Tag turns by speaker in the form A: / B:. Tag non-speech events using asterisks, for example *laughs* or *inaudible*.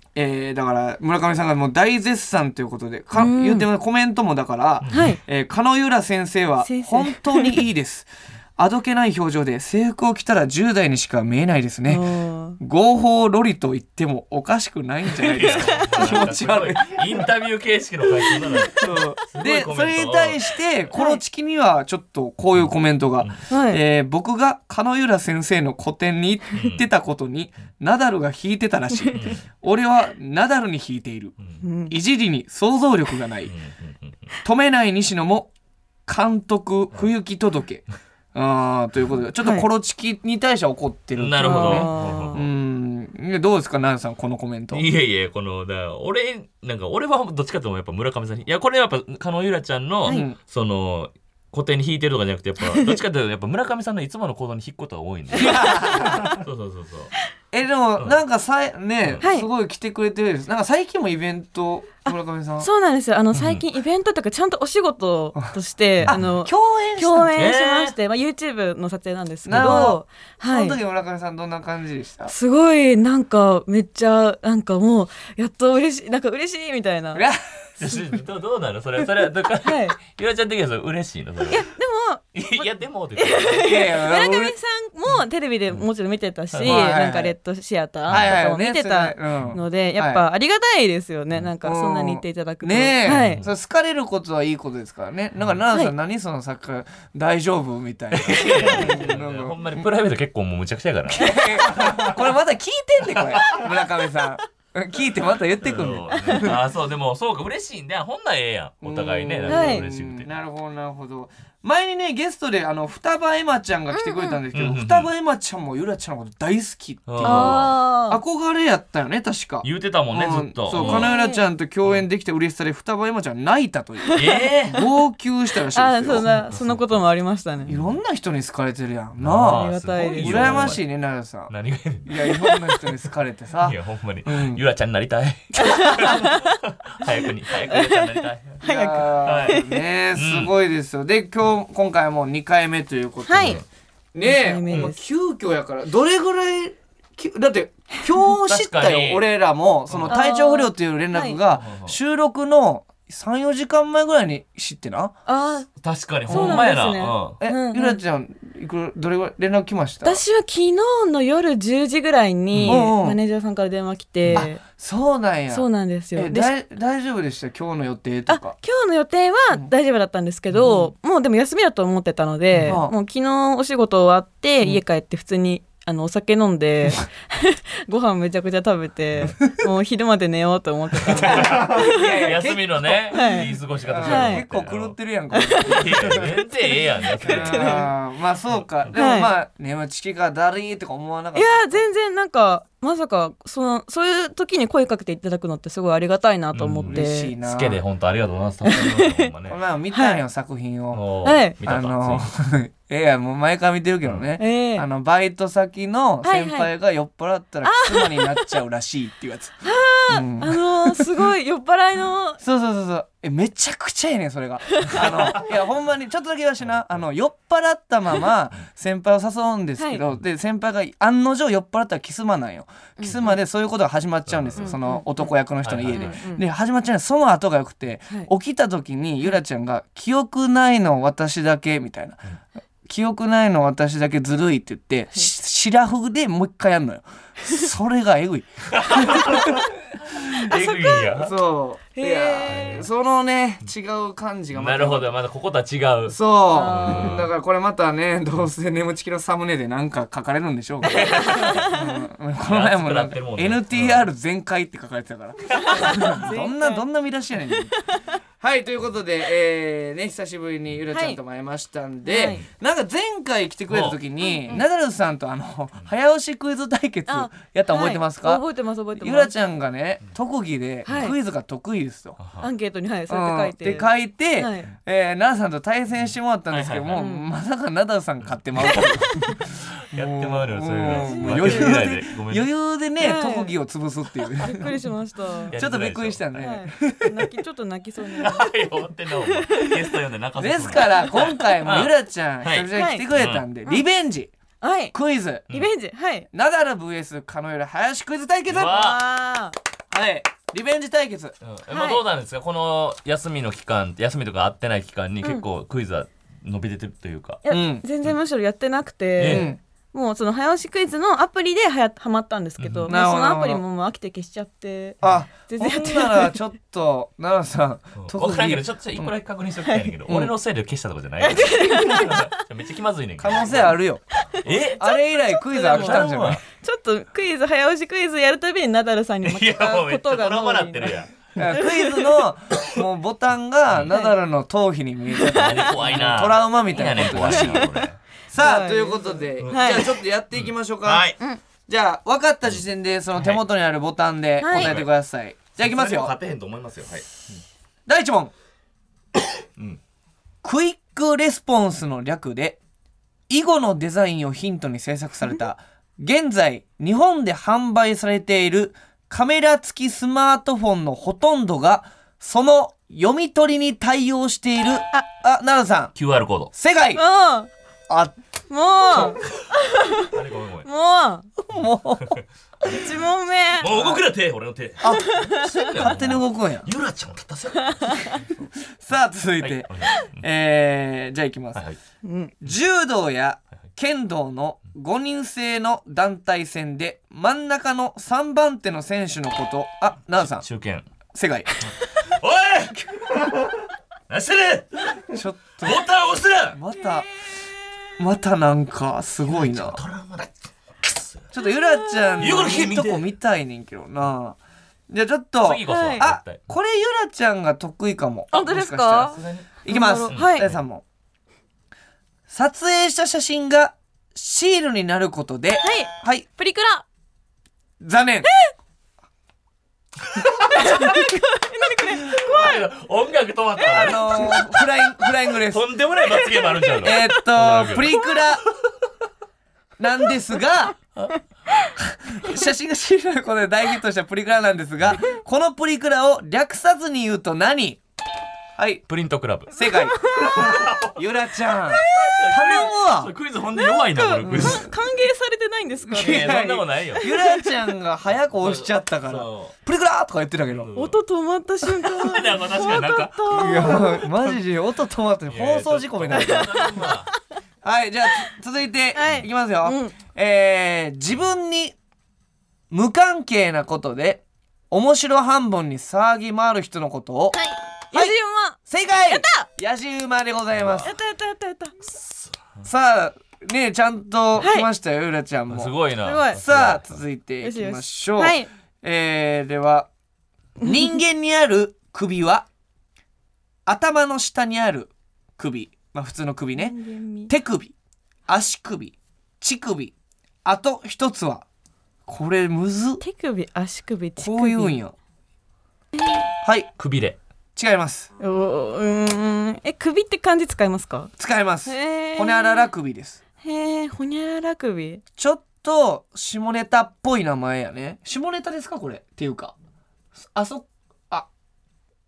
A: えーだから村上さんがもう大絶賛ということでか
B: うん
A: 言ってもコメントもだから、
B: はい。
A: えー、狩野由良先生は
B: 先生
A: 本当にいいです。あどけない表情で制服を着たら10代にしか見えないですね。
B: おー
A: 合法ロリと言ってもおかしくないんじゃないですか。気持ち悪い。
C: インタビュー形式の会見だなすごい
A: で、
C: コメント
A: それに対して、コロチキにはちょっとこういうコメント
B: は
A: が。
B: い。
A: えー僕が狩野由良先生の個展に行ってたことに、ナダルが引いてたらしい。俺はナダルに引いている。
B: うん
A: いじりに想像力がない。止めない西野も監督冬木届けあーということでちょっとコロチキに対しては怒ってる、
C: なるほ
B: あ
C: ど
A: う。んいやどうですかナンさんこのコメント
C: いやいや、この、だから俺、なんか俺はどっちかというとやっぱ村上さんに。いや、これはやっぱ、加納ゆらちゃんの、
A: い
C: その、固定に弾いてるとかじゃなくて、やっぱ、どっちかというと、やっぱ村上さんのいつもの行動に引くことが多いんで。そうそうそうそう。
A: えでも
C: うん
A: なんかさね、
B: はい
A: すごい来てくれてるですなんか最近もイベント村上さん
B: そうなんですよ。あの最近イベントとかちゃんとお仕事として、あの
A: 共演した
B: 共
A: の
B: 演しまして、まあ YouTube の撮影なんですけ
A: なるほど
B: ど、は
A: そ
B: い
A: の。時村上さんどんな感じでした
B: すごいなんかめっちゃなんかもうやっと嬉しいなんか嬉しいみたいな。
A: いや
C: どどうなのそれ、それ、だから、
B: はい。
C: ゆらちゃん的にはそれ嬉しいのそれ。
B: でも
C: いや、でも、って
A: いや
B: *laughs* 村
A: いや
B: 上
A: 俺
B: さんもテレビでもちろん見てたし、
C: うん
A: はいはい
B: なんかレッドシアタ
A: はいは
B: ー
A: い
B: とかも見てた
A: ね
B: ので、やっぱありがたいですよね、なんかそんなに言っていただくと。
A: ねえ、
B: はい
A: それ好かれることはいいことですからねなんか奈々さん、何その作家大丈夫みたいな
C: ほんまにプライベート結構もうむちゃくちゃやから。
A: これまだ聞いてんね
C: *laughs*
A: これ村上さん聞いてまた言ってくんね
C: うんあーそうでもそうか嬉しいんだほんならええやんお互いね
A: うん
C: なんか嬉しくて、
A: なるほどなるほど前にねゲストであの双葉エマちゃんが来てくれたんですけど、
C: うんうんうんうん
A: 双葉エマちゃんもゆらちゃんのこと大好きっていう
B: あ
A: 憧れやったよね確か
C: 言うてたもんね
A: うん
C: ずっと
A: そううん金浦ちゃんと共演できて嬉しさで双葉エマちゃん泣いたという
C: *laughs* え
A: 号泣したらし
B: あ、あ
A: い
B: あ
A: ですよ
B: そんなそんなこともありました
A: い
B: ね。
A: ろんな人に好かれてるやん
C: ー
A: な
B: あ
A: あ
B: りがたいです
C: すご
A: 羨まし
C: い
A: いね奈良さ
C: よ何がやね
A: んいやいろんな人に好かれてさ
C: んいやほんまに、
A: うん
C: ゆらちゃんになりたい早くに早くゆらちゃんにな
A: い
C: りたい
A: や
B: 早く。
A: ー
C: はい
A: ね
C: ん
A: すごいですよ。で今日今回はもう2回目ということで、
B: はい
A: ね
B: 二回目
A: もう
B: です
A: 急遽やからどれぐらいきだって今日知った
C: 確かに
A: よ俺らもその体調不良という連絡が
C: あーはい
A: 収録の34時間前ぐらいに知ってな。
B: ああ、
C: 確かに
B: そ
C: ほ
B: うん
C: ま
B: なん
C: や
B: です
C: な
B: ね
C: うん
A: え、
B: うんうん
A: ゆらちゃんいくらどれぐらい連絡来ました？
B: 私は昨日の夜10時ぐらいに、
A: うんうん
B: マネージャーさんから電話来て、
A: そうなんや。
B: そうなんですよ。
A: え
B: で
A: だい大丈夫でした今日の予定
B: あ
A: と
B: 今
A: か。
B: 日の予定は大丈夫だったんですけど、もうでも休みだと思ってたので、
A: うん
B: もう昨日お仕事終わって、家帰って普通にあのお酒飲ん
A: *laughs*
B: でご飯めちゃくちゃ食べてもう昼まで寝ようと思ってたので
C: 休みのね
B: はい
C: いい過ごし方
B: はい
A: 結構狂ってるやんか。
C: いや全然ええやんね
A: あーまあそうか。でもまあ、ねまあチキがだるいとか思わなか
B: い
A: っ
B: や
A: た。
B: ー全然なんかまさかそのそういう時に声かけていただくのってすごいありがたいなと思って、
A: 嬉しいな。
C: スケで本当ありがとうございます助かりましたほんまね
A: まあ見たんよ作品を。
C: お
B: はい
C: ー見た
A: あの
C: か
A: *laughs* いやもう前から見てるけどね。
B: ええ
A: あのバイト先の先輩が酔っ払ったら妻になっちゃうらしいっていうやつ。うん
B: あのーすごい酔っ払い
A: *laughs*
B: の
A: そうそうそうそうえめちゃくちゃやねんそれがあ
B: *laughs*
A: のいやほんまにちょっとだけ言わしてなあの酔っ払ったまま先輩を誘うんですけど、で先輩が案の定酔っ払ったらキスマなんよキスマでそういうことが始まっちゃうんですよ、
B: うん
A: その男役の人の家で、
C: うん
B: うんうん
A: で始まっちゃうんですその後がよくて、
B: はい
A: 起きた時にゆらちゃんが「記憶ないの私だけ」みたいな。記憶ないの私だけずるいって言って、し白フでもう一回やんの
B: *laughs*
A: よ。それがえぐい。
C: えぐいや
A: そう。い
B: へー
A: や、そのね、違う感じがまた
C: なるほどまだこことは違う *laughs*
A: そう
B: あ
A: うんだからこれまたねどうせ眠ちきのサムネでなんか書かれるんでしょう
B: *laughs*
A: けどうんこの前もなん
C: 熱くなっ
A: か
C: てるもんね
A: NTR 全開って書かれてたから *laughs* どんなどんな見出しやねんはいということで、えーね久しぶりにゆらちゃんとも会いましたんで、
B: はい
A: なんか前回来てくれた時に、ナダルさんとあの早押しクイズ対決
B: あ
A: やったの覚えてますか、
B: はい覚えてます覚えてます
A: ゆらちゃんがね特技で
B: はい
A: クイズが得意ですと。
B: アンケートにはいそうやって書いて、
A: うんで書いて、
B: はい
A: えーナダさんと対戦してもらったんですけども、
C: はい
B: はいはい
A: まさかナダさん勝ってまうと
C: *laughs* やってまうのよそういうの
A: もう
C: 負
A: 余
C: け
A: 裕
C: ず嫌いで
A: で
C: ごめんね
A: 余裕でね、
B: はい
A: 特技を潰すってい
B: *laughs*
A: う
B: びっくりしました。は
C: や
A: ちょっとびっくりしたね、
B: い、泣きちょっと泣きそうになる。
C: はい終わってんなお前ゲスト呼んで泣かせ
A: ですから今回も
C: はい
A: ゆらちゃん
C: はい
A: 久々に来てくれたんで、リベンジ
B: はい、
A: クイズ、
B: リベンジ、はい。
A: ナダル VS カノエル林クイズ対決
C: うわ
A: は
B: あ
A: いリベンジ対決
C: うんえまあどうなんですかこの休みの期間休みとか会ってない期間に結構クイズは伸び出てるというか
B: ーいや、
A: うん
B: 全然むしろやってなく
A: う
B: て、
A: ん
B: もうその早押しクイズのアプリではやはまったんですけど、
A: うん
B: もうそ
A: な
B: のア
A: るほど
B: プリももう飽きて消しちゃって、
A: あ
B: 全
A: ほ
B: 然やっ
A: ん
B: て
A: な
B: な
A: ら
B: い。
A: ちょっと奈良さん
C: 分
A: 特
C: からんけ
A: 技
C: どちょっと一個だけ確認しておきたいんだけど
A: うん
C: 俺のせいで消したとかじゃないからめっちゃ気まずいねんけど
A: 可能性あ
B: *laughs*
A: るよ
C: え
A: あれ以来クイズ飽きたんじゃない
B: ちょっとクイズ早押しクイズやるたびにナダルさんに負
C: い
B: け
C: や
B: た
C: もう
B: こ
C: めっち
B: と
C: ゃト
B: が
C: ラウマなって
B: 脳裏
C: る
B: に
C: やん
A: いやクイズの
C: *laughs*
A: もうボタンがナダルの頭皮に見えてた
C: 怖いな
A: トラウマみたいな
C: ね
A: こと
C: 怖
A: だ
C: い
A: し
C: なこれ
A: さ
B: は
A: あ
B: い
A: ということで、
B: はい
A: じゃあちょっとやっていきましょうか、
C: はい
A: じゃあ分かった時点でその手元にあるボタンで
B: はい
A: 答えてください、じゃあいきますよ
C: 勝てへんと思いますよはい
A: 第1問、
C: *coughs* ん
A: クイックレスポンスの略で囲碁のデザインをヒントに制作された現在日本で販売されているカメラ付きスマートフォンのほとんどがその読み取りに対応しているあ奈良さん
C: QR コード
A: 世界あ
B: もう、も
C: あれごめんごめん
B: う、も
A: も *laughs* う
B: う、一問目。
C: もう動くな手俺の手
A: あ勝手に動くんや
C: ゆらちゃんを立たせろは
A: さあ続いて、
C: いお願い
A: えー、じゃあいきます
C: はいはい
B: うん、
A: 柔道や剣道の5人制の団体戦で真ん中の3番手の選手のことあ奈良さん
C: 中堅
A: 世
C: *laughs*
A: 界
C: おい何してる
A: ちょっと
C: ボタン押すな
A: またまたなんかすごいな
C: トラウマだ
A: ちょっとゆらちゃんの
C: ゆらき
A: い
C: 見
A: い
C: て
A: とこ見たいねんけどなじゃあちょっと
C: 次こそ
B: はい
C: 絶
A: あ
C: 対
A: これゆらちゃんが得意かも
B: 本当です
A: もししたら
B: か
C: さすがに
A: いきます。
B: なんだろうはい
A: 第3問。撮影した写真がシールになることで、はい
B: プリクラ
A: 残念。
C: 音楽止まったわ
A: あのー、フライン、フライングです。
C: とんでもない罰ゲームあるんちゃうの
A: えーっと、プリクラなんですが、写真がシールになることで大ヒットしたプリクラなんですが、このプリクラを略さずに言うと何はい
C: プリントクラブ。
A: 正
C: *laughs*
A: 解ゆらちゃん頼むわ
C: クイズほんで弱いな、これクイズ。
B: か歓迎されてないんですか
C: い
A: い
B: ね
A: や
C: やそんなことないよ。
A: ゆらちゃんが早く押しちゃったから
C: そ
A: プリクラとか言ってたけど
C: う。うん
B: 音止まった瞬
A: *laughs*
B: 間
C: いやまあ確かになんか
A: い
B: 怖かっ
A: やマジで音止まって放送事故になる
C: いやいや頼むわ
A: はいじゃあつ *laughs* 続いて
B: はい
A: いきますよ、
B: うん
A: えー自分に無関係なことで面白半分に騒ぎ回る人のことを、
B: た
A: はい
B: やじ馬
A: 正解やったヤシウマでございます
B: やったやったやったやった
A: さあねちゃんと
B: はい
A: 来ましたよ、ゆらちゃんも
C: すごいな。
B: すごい
A: さあ
C: すごい
A: 続いていきましょう
B: はい
A: えー、では人間にある首は頭の下にある首まあ普通の首ね手首足首乳首あと一つはこれむずっ
B: 手首足首乳首
A: こういうんやはい
C: くびれ。
A: 違います
B: おーうーんえ首って漢字使いますか
A: 使います
B: へー
A: ほにゃらら首です
B: へえほにゃらら首
A: ちょっと下ネタっぽい名前やね下ネタですかこれっていうかあそあ